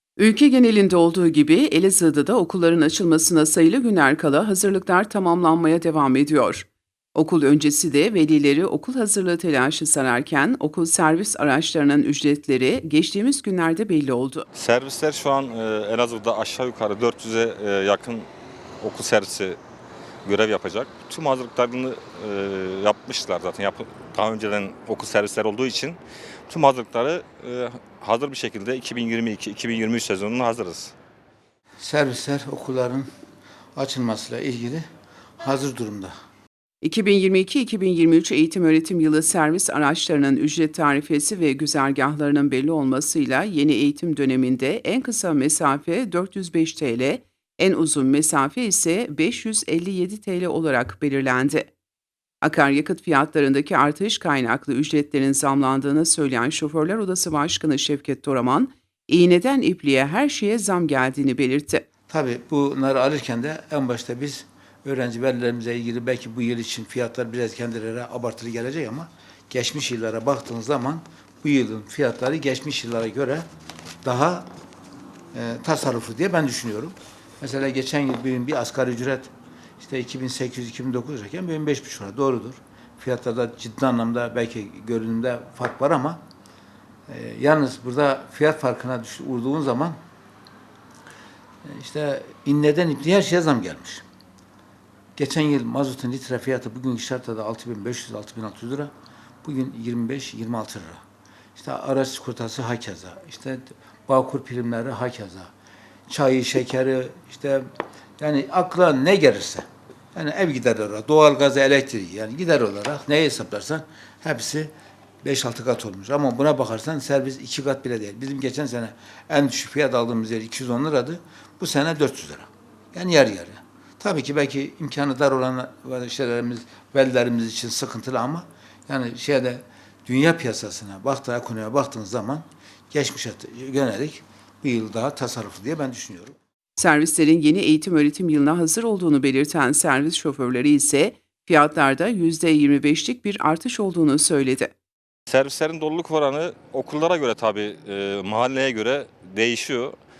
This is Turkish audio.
Ülke genelinde olduğu gibi Elazığ'da da okulların açılmasına sayılı günler kala hazırlıklar tamamlanmaya devam ediyor. Okul öncesi de velileri okul hazırlığı telaşı sararken okul servis araçlarının ücretleri geçtiğimiz günlerde belli oldu. Servisler şu an e, Elazığ'da aşağı yukarı 400'e e, yakın okul servisi görev yapacak. Tüm hazırlıklarını e, yapmışlar zaten. Yap- daha önceden okul servisler olduğu için tüm hazırlıkları e, hazır bir şekilde 2022-2023 sezonuna hazırız. servisler okulların açılmasıyla ilgili hazır durumda. 2022-2023 eğitim öğretim yılı servis araçlarının ücret tarifesi ve güzergahlarının belli olmasıyla yeni eğitim döneminde en kısa mesafe 405 TL, en uzun mesafe ise 557 TL olarak belirlendi. Akaryakıt fiyatlarındaki artış kaynaklı ücretlerin zamlandığını söyleyen Şoförler Odası Başkanı Şevket Toraman, iğneden ipliğe her şeye zam geldiğini belirtti. Tabii bunları alırken de en başta biz öğrenci velilerimize ilgili belki bu yıl için fiyatlar biraz kendilerine abartılı gelecek ama geçmiş yıllara baktığınız zaman bu yılın fiyatları geçmiş yıllara göre daha e, tasarruflu diye ben düşünüyorum. Mesela geçen yıl bir, bir asgari ücret işte 2800-2900 lirayken bugün 5,5 lira doğrudur. Fiyatlarda ciddi anlamda belki görünümde fark var ama e, yalnız burada fiyat farkına düş, vurduğun zaman e, işte inneden ipliğe her şeye zam gelmiş. Geçen yıl mazotun litre fiyatı bugünkü şartta da 6500-6600 lira. Bugün 25-26 lira. İşte araç sigortası hakeza. İşte Bağkur primleri hakeza. Çayı, şekeri, işte yani akla ne gelirse. Yani ev giderleri olarak, doğalgazı, elektriği yani gider olarak neyi hesaplarsan hepsi 5-6 kat olmuş. Ama buna bakarsan servis 2 kat bile değil. Bizim geçen sene en düşük fiyat aldığımız yer 210 liradı. Bu sene 400 lira. Yani yarı yarı. Tabii ki belki imkanı dar olan şeylerimiz, velilerimiz için sıkıntılı ama yani şeyde dünya piyasasına baktığı ekonomiye baktığınız zaman geçmişe yönelik bir yıl daha tasarruflu diye ben düşünüyorum. Servislerin yeni eğitim öğretim yılına hazır olduğunu belirten servis şoförleri ise fiyatlarda %25'lik bir artış olduğunu söyledi. Servislerin doluluk oranı okullara göre tabii e, mahalleye göre değişiyor.